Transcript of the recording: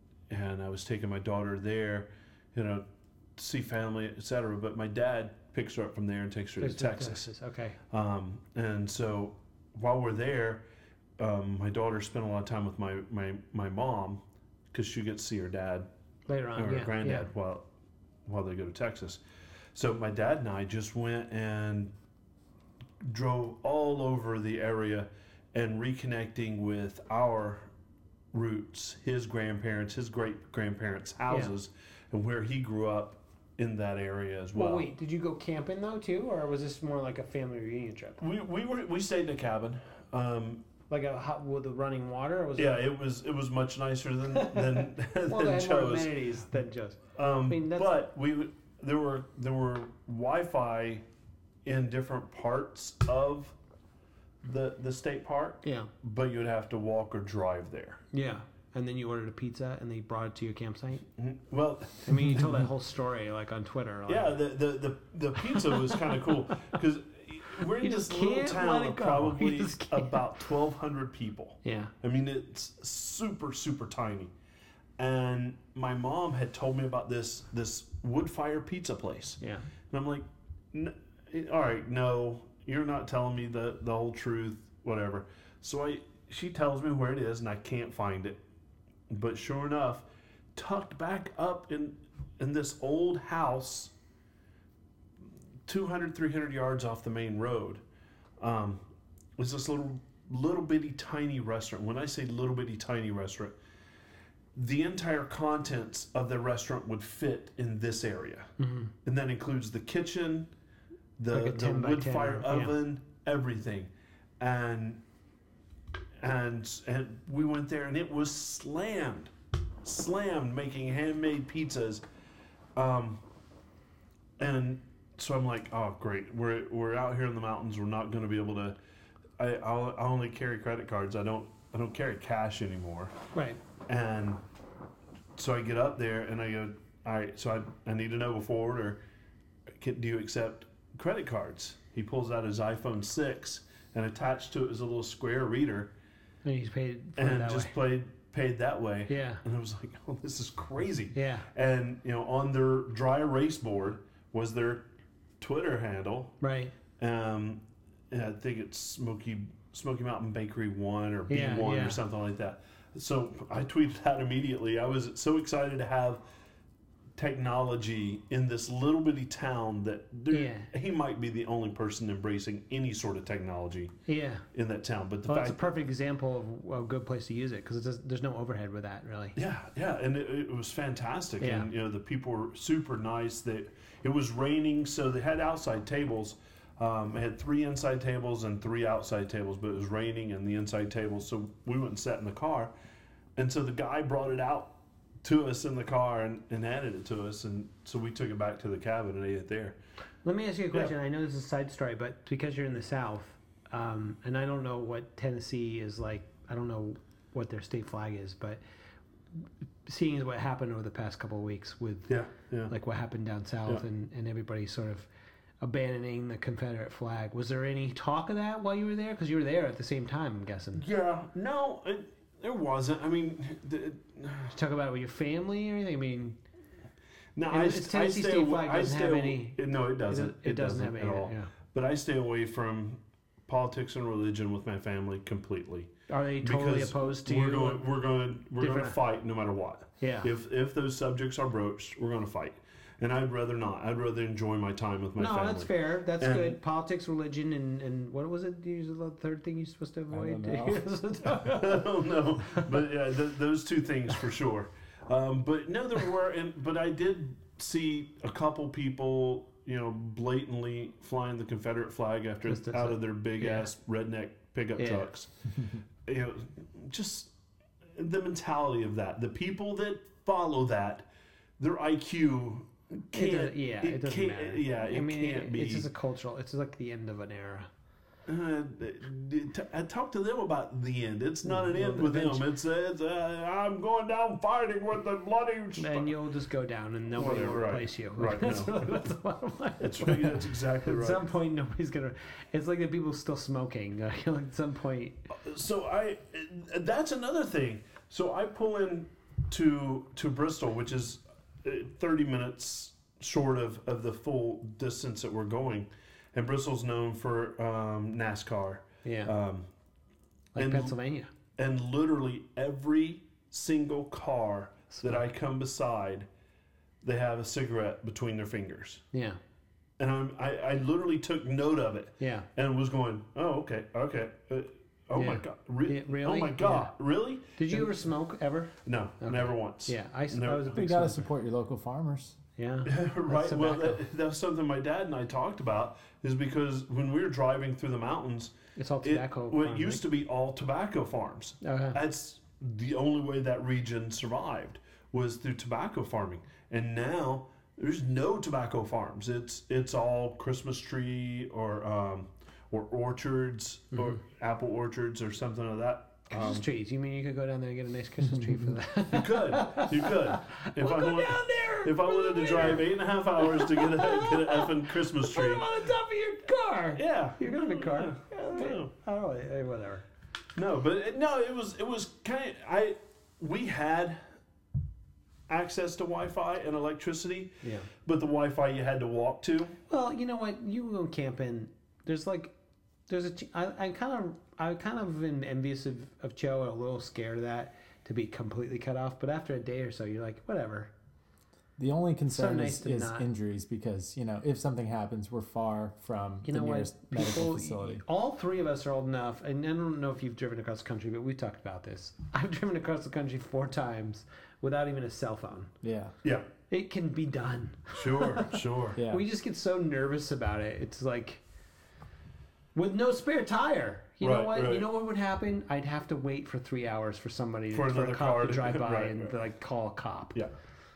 and I was taking my daughter there, you know, to see family, etc. But my dad picks her up from there and takes her to There's no Texas. Okay. Um, and so while we're there, um, my daughter spent a lot of time with my my my mom because she gets to see her dad Later on. or Oh, yeah. her granddad while while they go to Texas. So my dad and I just went and drove all over the area and reconnecting with our roots, his grandparents, his great grandparents' houses, and where he grew up in that area as well. Well, wait, did you go camping though too, or was this more like a family reunion trip, We we were we stayed in a cabin. Um, like a hot with the running water? Or was yeah, it was it was much nicer than than, it, than well, they had more Joe's. amenities than just Um, mean, that's- but we w- there were there were Wi-Fi in different parts of the the state park, yeah, but you'd have to walk or drive there. yeah. And then you ordered a pizza, and they brought it to your campsite. Mhm. Well, I mean, you told that whole story like on Twitter. Like, yeah, the the the, the pizza was kind of cool because we're in You this just little can't let town it of go. You probably just can't. about twelve hundred people. yeah, I mean, it's super super tiny, and my mom had told me about this this wood fire pizza place. yeah. And I'm like, N- eh, all right, no, you're not telling me the, the whole truth, whatever. So I, she tells me where it is, and I can't find it. But sure enough, tucked back up in in this old house 200, 300 yards off the main road, um, was this little little bitty tiny restaurant. When I say little bitty tiny restaurant, the entire contents of the restaurant would fit in this area, and that includes the kitchen, the, Mm-hmm. Like a the 10 by wood 10, fire yeah. oven, everything, and and and we went there, and it was slammed, slammed making handmade pizzas. Um, and so I'm like, oh great, we're we're out here in the mountains. We're not going to be able to. I I'll, I only carry credit cards. I don't I don't carry cash anymore. Right. And so I get up there and I go, all right. So I I need an overforward or can, do you accept credit cards? He pulls out his iPhone six and attached to it is a little square reader And he's paid for it and that just way. played paid that way. Yeah. And I was like, oh, this is crazy. Yeah. And you know, on their dry erase board was their Twitter handle. Right. Um, and I think it's Smoky Smoky Mountain Bakery One or B Yeah, One yeah. or something like that. So I tweeted out immediately. I was so excited to have technology in this little bitty town that there, Yeah. he might be the only person embracing any sort of technology Yeah. in that town. But the Well, fact it's a perfect example of a good place to use it because there's no overhead with that, really. Yeah, yeah, and it, it was fantastic. Yeah. And you know, the people were super nice. That it was raining, so they had outside tables. Um, they had three inside tables and three outside tables, but it was raining and the inside tables, so we went and sat in the car. And so the guy brought it out to us in the car and, and handed it to us, and so we took it back to the cabin and ate it there. Let me ask you a question. I know this is a side story, but because you're in the South, um, and I don't know what Tennessee is like, I don't know what their state flag is, but seeing as what happened over the past couple of weeks with Yeah, yeah. like what happened down south Yeah. and, and everybody sort of abandoning the Confederate flag, was there any talk of that while you were there? Because you were there at the same time, I'm guessing. Yeah, no, it, there wasn't. I mean, the, Did you talk about it with your family or anything? I mean, No, And I, it's st- I Tennessee stay State awa- flag I doesn't stay have awa- any- it- no, it doesn't. it doesn't have at any, all. yeah. But I stay away from politics and religion with my family completely. are they totally Because opposed to we're you? Going, we're going. We're going to Different- fight no matter what. Yeah. If if those subjects are broached, we're going to fight. And I'd rather not. I'd rather enjoy my time with my no, family. that's fair. That's And- good. Politics, religion, and, and what was it? You was the third thing you're supposed to avoid. don't I don't know, but yeah, th- those two things for sure. Um, but no, there were, and, but I did see a couple people, you know, blatantly flying the Confederate flag after Just out as of their big yeah. ass redneck pickup Yeah. trucks. you know, just the mentality of that. The people that follow that, their IQ can't. It does, yeah, it, doesn't can't, matter. Yeah, it I mean, can't it- be. it's just a cultural. It's like the end of an era. Uh, t- I talk to them about the end. It's not an end with them. It's, it's uh, I'm going down fighting with the bloody. and you'll just go down, and nobody Well, will right. replace you. Right, that's, no. that's the bottom line. That's right. That's exactly At right. some point, nobody's gonna. It's like the people still smoking. Like, at some point, so I, uh, that's another thing. So I pull in to to Bristol, which is uh, 30 minutes short of of the full distance that we're going, and Bristol's known for um, NASCAR. yeah, Um, like and- Pennsylvania. and literally every single car that I come beside, they have a cigarette between their fingers, Yeah, and I'm, I I literally took note of it yeah, and was going, oh okay, okay, uh, oh my Yeah. god, re- Yeah, really? oh my god, really? Did you ever smoke ever? No, never once. Yeah, I, s- I Never. was a You big gotta smoker. support your local farmers. Yeah, right. Well, tobacco. that, that was something my dad and I talked about is because when we were driving through the mountains, it's all it, tobacco. well, it farming. Oh, used to be all tobacco farms. Okay. That's the only way that region survived was through tobacco farming. And now there's no tobacco farms. It's it's all Christmas tree or um, or orchards Mm-hmm. or apple orchards or something like that. Christmas trees. You mean you could go down there and get a nice Christmas tree for that? You could, you could. If I go want- down there. if I wanted to drive eight and a half hours to get a get an effing Christmas Put tree, them on the top of your car. yeah, You're gonna be car. Yeah. Yeah, Yeah. I don't know. eh, Whatever. No, but it, no, it was it was kind of I we had access to Wi-Fi and electricity, Yeah. but the Wi-Fi you had to walk to. Well, you know what? You go camping. There's like, there's a. ch- I, I kind of, I kind of am envious of, of Cho and a little scared of that to be completely cut off. But after a day or so, you're like, whatever. The only concern nice is, to is not- injuries because you know if something happens, we're far from You the know what? nearest medical People, facility. all three of us are old enough, and I don't know if you've driven across the country, but we talked about this. I've driven across the country four times without even a cell phone. Yeah, Yeah. It can be done. Sure. Sure. yeah. We just get so nervous about it. It's like with no spare tire. You know Right, what? You right. know what would happen? I'd have to wait for three hours for somebody For for, a another cop car to to- drive by right, and right. like call a cop. Yeah.